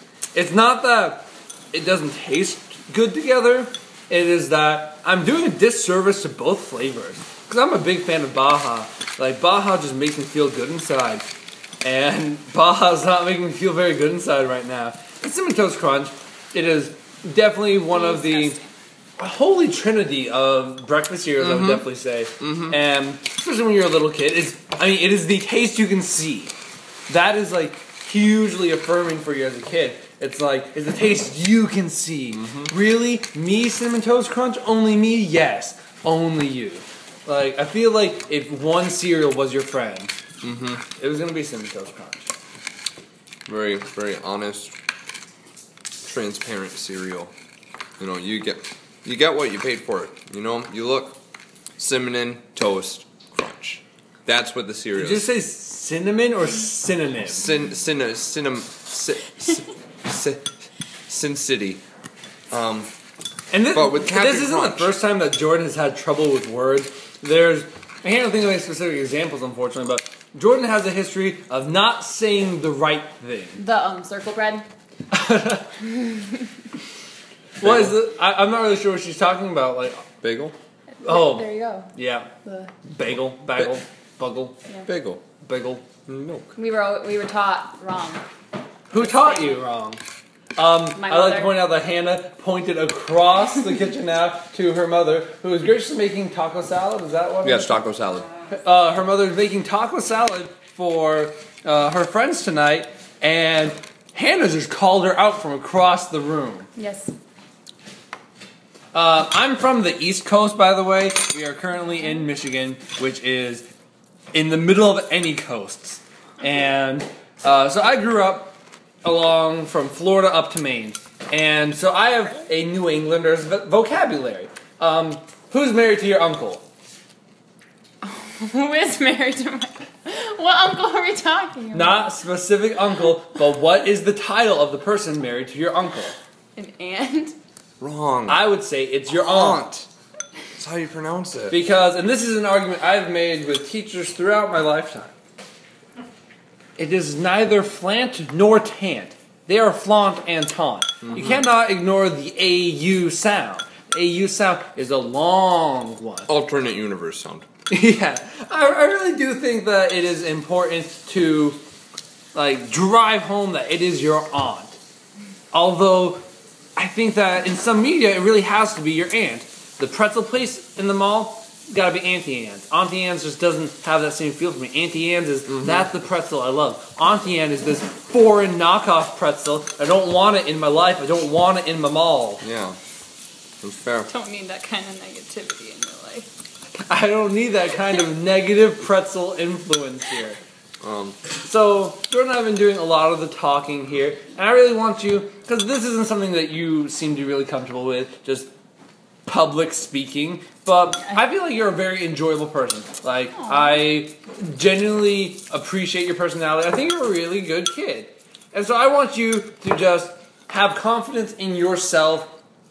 It's not that it doesn't taste good together. It is that I'm doing a disservice to both flavors because I'm a big fan of Baja. Like Baja just makes me feel good inside, and Baja's not making me feel very good inside right now. It's cinnamon toast crunch. It is definitely one of the Disgusting. a holy trinity of breakfast cereals, I would definitely say. And especially when you're a little kid, is I mean, it is the taste you can see. That is like hugely affirming for you as a kid. It's like it's the taste you can see. Really, me cinnamon toast crunch, only me. Yes, only you. Like I feel like if one cereal was your friend, it was gonna be cinnamon toast crunch. Very, very honest, transparent cereal. You know, you get you get what you paid for. You know, you look cinnamon toast crunch. That's what the cereal. Did is. you say cinnamon or synonym? Sin Sin Sin Sin Sin, Sin City. Um, And this, But with Captain this isn't Crunch- the first time that Jordan has had trouble with words. There's, I can't think of any specific examples, unfortunately, but Jordan has a history of not saying the right thing. The um circle bread. What is the, I, I'm not really sure what she's talking about. Like, bagel, Oh. There you go. yeah, The bagel, bagel, buggle, bagel, bagel. milk. we were we were taught wrong. Who taught you wrong? Um, My I like to mother. point out that Hannah pointed across the kitchen now to her mother, who was graciously making taco salad. Is that what? it Yes, taco salad. uh, her mother's making taco salad for uh, her friends tonight, and Hannah just called her out from across the room. Yes. Uh, I'm from the East Coast, by the way. We are currently in Michigan, which is in the middle of any coasts. And uh, so I grew up along from Florida up to Maine. And so I have a New Englander's vo- vocabulary. Um, who's married to your uncle? Who is married to my What uncle are we talking about? Not specific uncle, but what is the title of the person married to your uncle? An aunt? Wrong. I would say it's your aunt. Aunt. That's how you pronounce it. Because, and this is an argument I've made with teachers throughout my lifetime. It is neither flant nor tant. They are flaunt and taunt. You cannot ignore the AU sound. The AU sound is a long one. Alternate universe sound. yeah, I, I really do think that it is important to like drive home that it is your aunt. Although I think that in some media it really has to be your aunt. The pretzel place in the mall, gotta be Auntie Anne's. Auntie Anne's just doesn't have that same feel for me. Auntie Anne's is that's the pretzel I love. Auntie Anne is this foreign knockoff pretzel. I don't want it in my life. I don't want it in my mall. Yeah. That's fair. Don't need that kind of negativity in your life. I don't need that kind of negative pretzel influence here. Um, So, Jordan and I have been doing a lot of the talking here, and I really want you, because this isn't something that you seem to be really comfortable with, just public speaking, but I feel like you're a very enjoyable person. Like, I genuinely appreciate your personality. I think you're a really good kid. And so, I want you to just have confidence in yourself